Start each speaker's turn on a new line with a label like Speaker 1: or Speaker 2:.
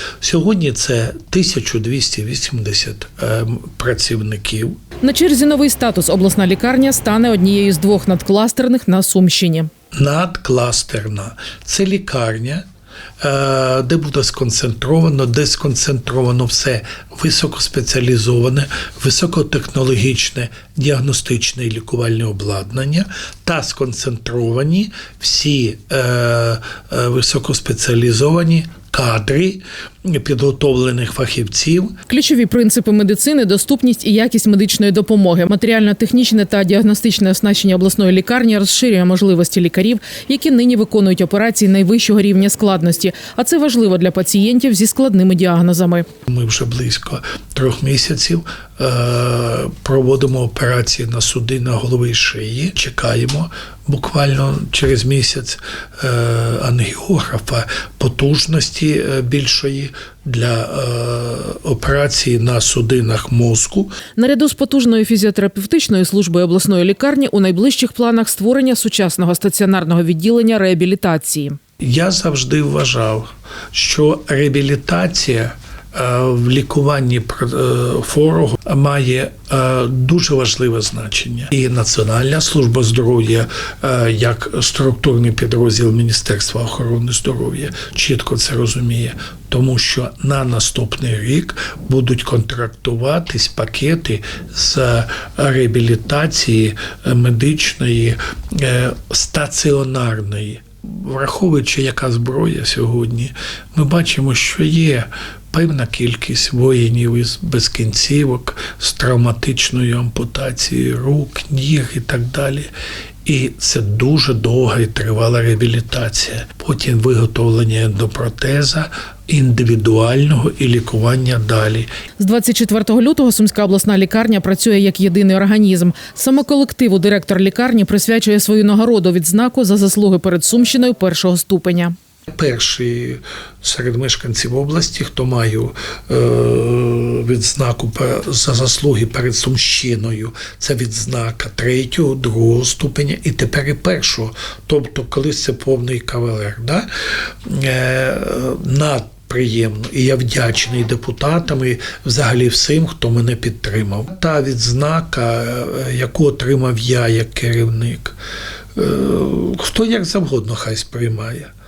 Speaker 1: Сьогодні це 1280 е, працівників.
Speaker 2: На черзі новий статус обласна лікарня стане однією з двох надкластерних на Сумщині.
Speaker 1: надкластерна. Це лікарня, де буде сконцентровано, де сконцентровано все. Високоспеціалізоване, високотехнологічне діагностичне і лікувальне обладнання та сконцентровані всі е, е, високоспеціалізовані кадри підготовлених фахівців
Speaker 2: Ключові принципи медицини, доступність і якість медичної допомоги, матеріально-технічне та діагностичне оснащення обласної лікарні розширює можливості лікарів, які нині виконують операції найвищого рівня складності. А це важливо для пацієнтів зі складними діагнозами.
Speaker 1: Ми вже близько трьох місяців проводимо операції на суди на голови і шиї. Чекаємо буквально через місяць е, ангіографа потужності е, більшої для е, операції на судинах мозку.
Speaker 2: Наряду з потужною фізіотерапевтичною службою обласної лікарні у найближчих планах створення сучасного стаціонарного відділення реабілітації.
Speaker 1: Я завжди вважав, що реабілітація е, в лікуванні е, хворого має е, дуже важливе значення. І Національна служба здоров'я, е, як структурний підрозділ Міністерства охорони здоров'я, чітко це розуміє, тому що на наступний рік будуть контрактуватись пакети з реабілітації е, медичної е, стаціонарної. Враховуючи, яка зброя сьогодні, ми бачимо, що є певна кількість воїнів із без кінцівок, з травматичною ампутацією рук, ніг і так далі. І це дуже довга і тривала реабілітація. Потім виготовлення ендопротеза, індивідуального і лікування далі.
Speaker 2: З 24 лютого Сумська обласна лікарня працює як єдиний організм. Саме колективу директор лікарні присвячує свою нагороду відзнаку за заслуги перед Сумщиною першого ступеня.
Speaker 1: Перший серед мешканців області, хто має е, відзнаку за заслуги перед Сумщиною, це відзнака третього, другого ступеня і тепер і першого. Тобто, колись це повний кавалер. Да? Е, над Приємно, і я вдячний депутатам і взагалі всім, хто мене підтримав. Та відзнака, е, яку отримав я як керівник, хто як завгодно хай сприймає.